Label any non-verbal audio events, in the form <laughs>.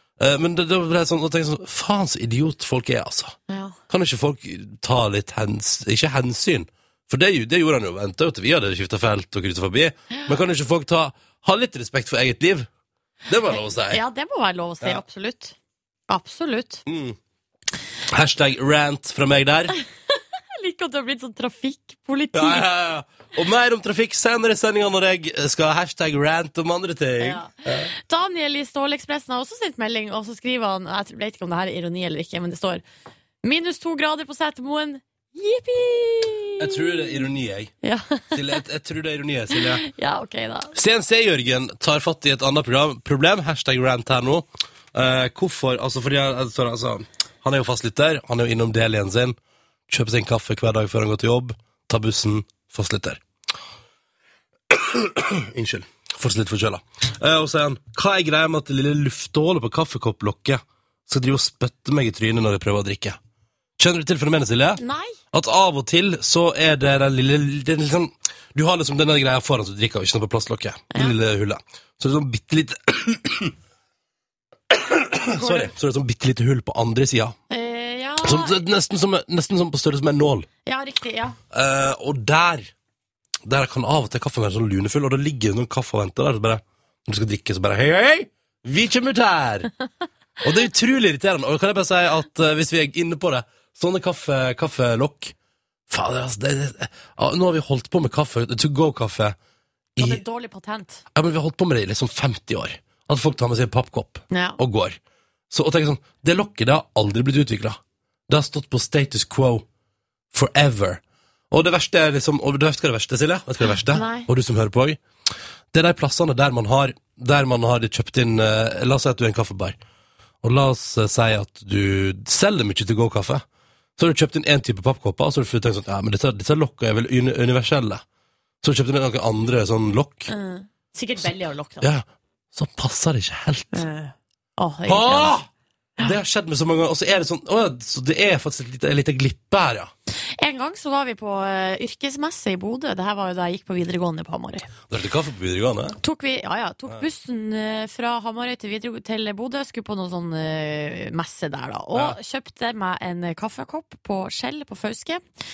Eh, Men det, det ble jeg sånn, og tenkte sånn Faen, så idiot folk er, altså. Ja. Kan ikke folk ta litt hens, ikke hensyn? For det, det gjorde han jo. Venta jo til vi hadde skifta felt og krysset forbi. Men kan ikke folk ta, ha litt respekt for eget liv? Det må jeg lov å si. ja, det må være lov å si. Ja. Absolutt. Absolutt. Mm. Hashtag rant fra meg <laughs> der. Jeg liker at du har blitt sånn Ja, trafikkpoliti. ja, ja. Og mer om trafikk senere i sendinga når jeg skal ha hashtag rant om andre ting. Ja. Daniel i Stålekspressen har også sendt melding, og så skriver han Jeg vet ikke om det her er ironi eller ikke, men det står minus to grader på Setermoen. Jippi! Jeg tror det er ironi, jeg. ja. <laughs> Silje, jeg, jeg tror det er ironi, jeg, Silje. ja, OK, da. CNC-Jørgen tar fatt i et annet program, problem, hashtag rant her nå. Eh, hvorfor? Altså, fordi han, altså, altså, han er jo fastlytter, han er jo innom delen sin, kjøper seg en kaffe hver dag før han går til jobb, tar bussen, fastlytter. <coughs> Unnskyld, fortsatt litt forkjøla. Eh, og så er han, hva er greia med at det lille luftehålet på kaffekopplokket skal drive og spytte meg i trynet når jeg prøver å drikke? Kjenner du til fenomenet, Silje? Nei. At av og til så er det den lille den lille sånn- Du har liksom denne greia foran som du drikker, og ikke noe på plastlokket. Det lille hullet. Så det er sånn bitte lite <coughs> Sorry. Så det er sånn bitte lite hull på andre sida. Eh, ja. Som- det er Nesten, som- nesten som på størrelse med en nål. ja, riktig. Ja. Eh, og der Der kan av og til kaffen være sånn lunefull, og da ligger det noen kaffe og venter der. Så bare, når du skal drikke, så bare Hei, hei, hei! Vi kommer ut her! og det er utrolig irriterende. Og kan jeg bare si at eh, hvis vi er inne på det Sånne kaffe, kaffelokk Fader, altså det, det, ja, Nå har vi holdt på med kaffe, to go-kaffe, i Og det er dårlig patent. ja, men Vi har holdt på med det i liksom 50 år. At folk tar med seg en pappkopp Ja. og går. Så, og tenker sånn, Det lokket det har aldri blitt utvikla. Det har stått på status quo forever. Og det verste er liksom, og du vet hva det verste, Silje? Vet du hva det verste? Nei. Og du som hører på òg. Det er de plassene der man har Der man har kjøpt inn eh, La oss si at du er en kaffebar. Og la oss eh, si at du selger mye til go-kaffe. Så har du kjøpt inn én type pappkopper, og så har du tenkt sånn Ja, men disse, disse lokka er vel uni universelle. Så har du kjøpt inn noen andre sånn lokk. Mm. Sikkert veldig å lokke, da. Ja, så passer det ikke helt. Eh, åh, jeg er altså. irriterende. Ah! Det har skjedd med så mange ganger, og så er det sånn Å ja, så det er faktisk et lite, et lite glippe her, ja. En gang så var vi på eh, yrkesmesse i Bodø. Det her var jo da jeg gikk på videregående på Hamarøy. Drakk du kaffe på videregående? Tok vi, ja, ja, tok bussen eh, fra Hamarøy til, videre, til Bodø, skulle på noen sånn eh, messe der, da. Og Ja. kjøpte meg en eh, kaffekopp på Skjell på Fauske.